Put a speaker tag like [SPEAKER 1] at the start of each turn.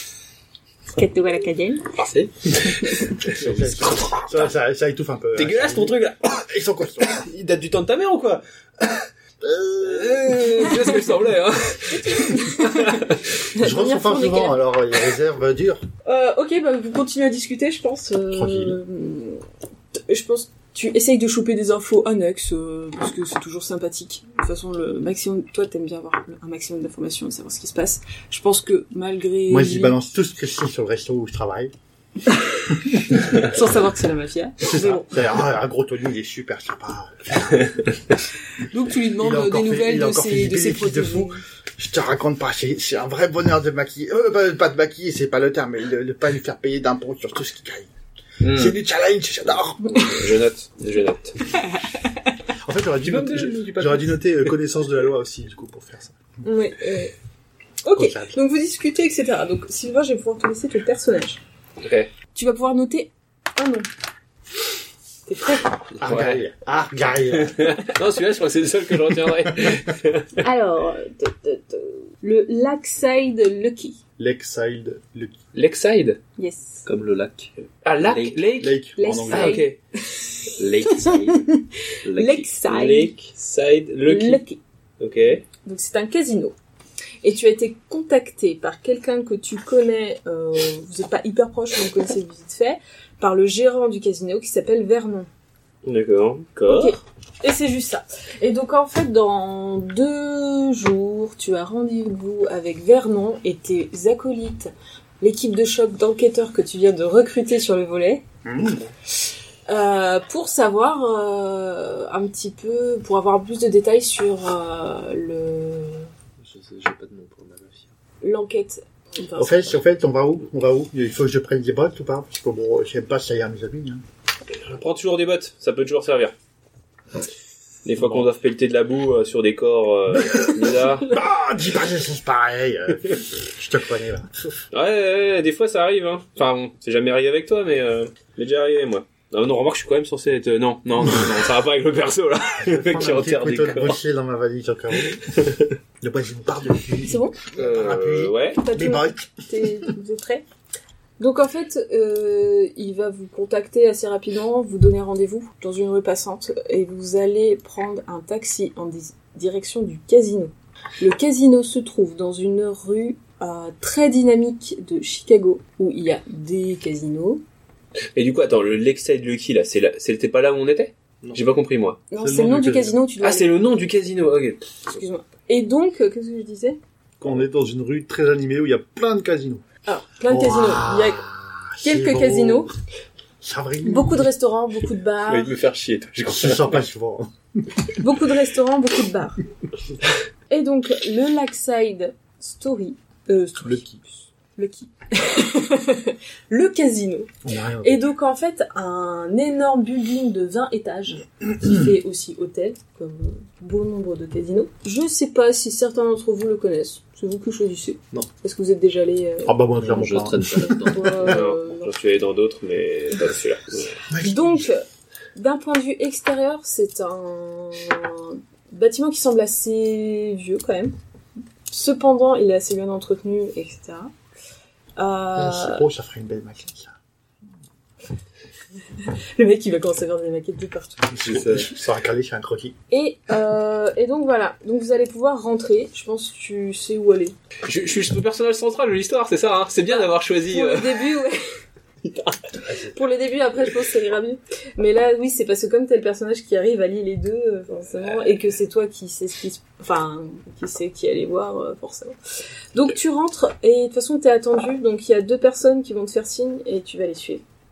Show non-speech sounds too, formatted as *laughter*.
[SPEAKER 1] Cato à la cadienne.
[SPEAKER 2] Parfait.
[SPEAKER 3] ça, ça, ça étouffe un peu. hein.
[SPEAKER 2] Dégueulasse ton truc là.
[SPEAKER 3] Ils sont *laughs* costauds.
[SPEAKER 2] Il date du temps de ta mère ou quoi
[SPEAKER 3] Euh,
[SPEAKER 2] Euh, C'est ce que je semblais, hein.
[SPEAKER 3] Je reçois pas souvent, alors euh, les réserves dures.
[SPEAKER 1] Euh, ok, bah, vous continuez à discuter, je pense. Euh,
[SPEAKER 3] Tranquille.
[SPEAKER 1] t- Je pense que tu essayes de choper des infos annexes, euh, parce que c'est toujours sympathique. De toute façon, le maximum, toi, t'aimes bien avoir le- un maximum d'informations et savoir ce qui se passe. Je pense que malgré...
[SPEAKER 3] Moi,
[SPEAKER 1] lui,
[SPEAKER 3] j'y balance tout ce que je bah sais sur le resto où je travaille.
[SPEAKER 1] Sans savoir que c'est la mafia. Mais bon.
[SPEAKER 3] C'est un, un gros Tony, il est super sympa.
[SPEAKER 1] Donc tu lui demandes
[SPEAKER 3] Il a
[SPEAKER 1] euh,
[SPEAKER 3] encore
[SPEAKER 1] des
[SPEAKER 3] fait-
[SPEAKER 1] nouvelles
[SPEAKER 3] il a
[SPEAKER 1] de
[SPEAKER 3] encore
[SPEAKER 1] ses,
[SPEAKER 3] fait
[SPEAKER 1] de ses
[SPEAKER 3] des bêtises de
[SPEAKER 1] protégés.
[SPEAKER 3] fou. Je te raconte pas, c'est c'est un vrai bonheur de maquiller. Euh, pas, pas de maquiller, c'est pas le terme, mais de ne pas lui faire payer d'impôts sur tout ce qu'il gagne. C'est du challenge, j'adore.
[SPEAKER 2] Je note, je note.
[SPEAKER 3] En fait, j'aurais dû,
[SPEAKER 2] vas
[SPEAKER 3] noter-
[SPEAKER 2] me-
[SPEAKER 3] je-
[SPEAKER 2] tu vas-
[SPEAKER 3] j'aurais dû noter euh, connaissance de la loi aussi, du coup, pour faire ça.
[SPEAKER 1] Ouais, ouais. Ok,
[SPEAKER 3] Comptable.
[SPEAKER 1] donc vous discutez, etc. Donc Sylvain, je vais pouvoir te laisser ton personnage.
[SPEAKER 2] Ok.
[SPEAKER 1] Tu vas pouvoir noter un nom. T'es prêt
[SPEAKER 3] Argyle. Argyle.
[SPEAKER 2] Non, celui-là, je crois que c'est le seul que je retiendrai.
[SPEAKER 1] Alors, te- te- te- le Lakeside Lucky.
[SPEAKER 3] Lakeside Lucky.
[SPEAKER 2] Lakeside.
[SPEAKER 1] Yes.
[SPEAKER 4] Comme le lac.
[SPEAKER 2] Ah, lac,
[SPEAKER 4] Lake.
[SPEAKER 2] lake.
[SPEAKER 3] Lake, en
[SPEAKER 1] Lakeside.
[SPEAKER 3] anglais.
[SPEAKER 2] Ah, ok.
[SPEAKER 4] Lakeside.
[SPEAKER 1] Lakeside
[SPEAKER 2] Lakeside, Lucky.
[SPEAKER 1] Lucky.
[SPEAKER 2] Ok.
[SPEAKER 1] Donc c'est un casino. Et tu as été contacté par quelqu'un que tu connais, euh, vous n'êtes pas hyper proche, vous le connaissez vite fait, par le gérant du casino qui s'appelle Vernon.
[SPEAKER 2] D'accord. D'accord.
[SPEAKER 1] Ok. Et c'est juste ça. Et donc en fait, dans deux jours, tu as rendez-vous avec Vernon et tes acolytes, l'équipe de choc d'enquêteurs que tu viens de recruter sur le volet.
[SPEAKER 3] Mmh.
[SPEAKER 1] Euh, pour savoir euh, un petit peu, pour avoir plus de détails sur euh, le
[SPEAKER 4] Je sais, j'ai pas de nom pour ma mafia.
[SPEAKER 1] l'enquête. Enfin,
[SPEAKER 3] En fait, en fait, on va où On va où Il faut que je prenne des bottes ou pas Parce que bon, j'aime pas salir mes amis. Hein.
[SPEAKER 2] On prend toujours des bottes, ça peut toujours servir. Des fois qu'on doit pelleter de la boue euh, sur des corps *laughs* euh, bizarres. Ouais,
[SPEAKER 3] Ah, dis pas des choses pareilles. euh, *laughs* je te connais là.
[SPEAKER 2] ouais, ouais, des fois ça arrive. Hein. Enfin, bon, c'est jamais arrivé avec toi, mais euh, m'est déjà arrivé moi. Ah, Non, non, remarque, je suis quand même censé être. euh, Non, non, non, non, ça va pas avec le perso là. *laughs* Le mec qui
[SPEAKER 3] Prendre un petit
[SPEAKER 2] enterre des
[SPEAKER 3] couteau de
[SPEAKER 2] corps.
[SPEAKER 3] boucher dans ma valise *laughs* au cas où. Le bois, une barre de
[SPEAKER 1] c'est bon
[SPEAKER 2] Euh, ouais.
[SPEAKER 1] T'as
[SPEAKER 3] Mes
[SPEAKER 1] tout-
[SPEAKER 3] bottes.
[SPEAKER 1] t'es- Vous êtes prêts Donc en fait, euh, il va vous contacter assez rapidement, vous donner rendez-vous dans une rue passante et vous allez prendre un taxi en di- direction du casino. Le casino se trouve dans une rue euh, très dynamique de Chicago où il y a des casinos.
[SPEAKER 2] Et du coup, attends, le Lakeside Lucky là, c'est là- c'était pas là où on était
[SPEAKER 4] Non.
[SPEAKER 2] J'ai pas compris moi.
[SPEAKER 1] Non, c'est le nom du casino, où tu dois
[SPEAKER 2] Ah, c'est
[SPEAKER 1] aller.
[SPEAKER 2] le nom du casino, ok.
[SPEAKER 1] Excuse-moi. Et donc, euh, qu'est-ce que je disais
[SPEAKER 3] Quand on est dans une rue très animée où il y a plein de casinos.
[SPEAKER 1] Alors, Ah, plein de casinos. Il y a quelques casinos.
[SPEAKER 3] Ça brille.
[SPEAKER 1] Beaucoup de restaurants, beaucoup de bars.
[SPEAKER 2] Ah. me faire chier, toi, j'ai
[SPEAKER 3] Je sors pas souvent.
[SPEAKER 1] beaucoup de restaurants, beaucoup de bars. Et donc, le Lakeside Story. Euh, story.
[SPEAKER 4] Le qui
[SPEAKER 1] Le qui *laughs* Le casino.
[SPEAKER 4] On a rien.
[SPEAKER 1] Et donc en fait, un énorme building de 20 étages
[SPEAKER 4] *clears throat*
[SPEAKER 1] qui fait aussi hôtel, comme euh, bon nombre de casinos. Je sais pas si certains d'entre vous le connaissent. C'est vous qui choisissez.
[SPEAKER 4] Non.
[SPEAKER 1] Est-ce que vous êtes déjà allé euh,
[SPEAKER 4] Ah bah moi clairement je
[SPEAKER 1] pas.
[SPEAKER 4] traîne pas là-dedans.
[SPEAKER 1] toi, euh,
[SPEAKER 2] Non,
[SPEAKER 1] non.
[SPEAKER 2] j'en suis allé dans d'autres, mais bah, pas celui-là.
[SPEAKER 1] Donc, d'un point de vue extérieur, c'est un bâtiment qui semble assez vieux quand même. Cependant, il est assez bien entretenu, etc. Euh,
[SPEAKER 3] C'est beau, ça ferait une belle maquette,
[SPEAKER 1] *laughs*
[SPEAKER 3] ça.
[SPEAKER 1] le mec, il va commencer à faire des maquettes de partout.
[SPEAKER 2] C'est ça.
[SPEAKER 3] Ça aurait calé sur un croquis.
[SPEAKER 1] Et, euh, et donc voilà, donc vous allez pouvoir rentrer. Je pense que tu sais où aller.
[SPEAKER 2] Je, je suis juste le personnage central de l'histoire, c'est ça, hein. C'est bien d'avoir choisi.
[SPEAKER 1] Pour
[SPEAKER 2] euh,
[SPEAKER 1] le début, ouais. Pour le début, après, je pense que ça ira mieux. Mais là, oui, c'est parce que comme t'es le personnage qui arrive à lier les deux, euh, forcément, et que c'est toi qui sais ce qui se... Enfin, qui sait qui aller voir, euh, forcément. Donc tu rentres, et de toute façon, t'es attendu, donc il y a deux personnes qui vont te faire signe, et tu vas les suivre.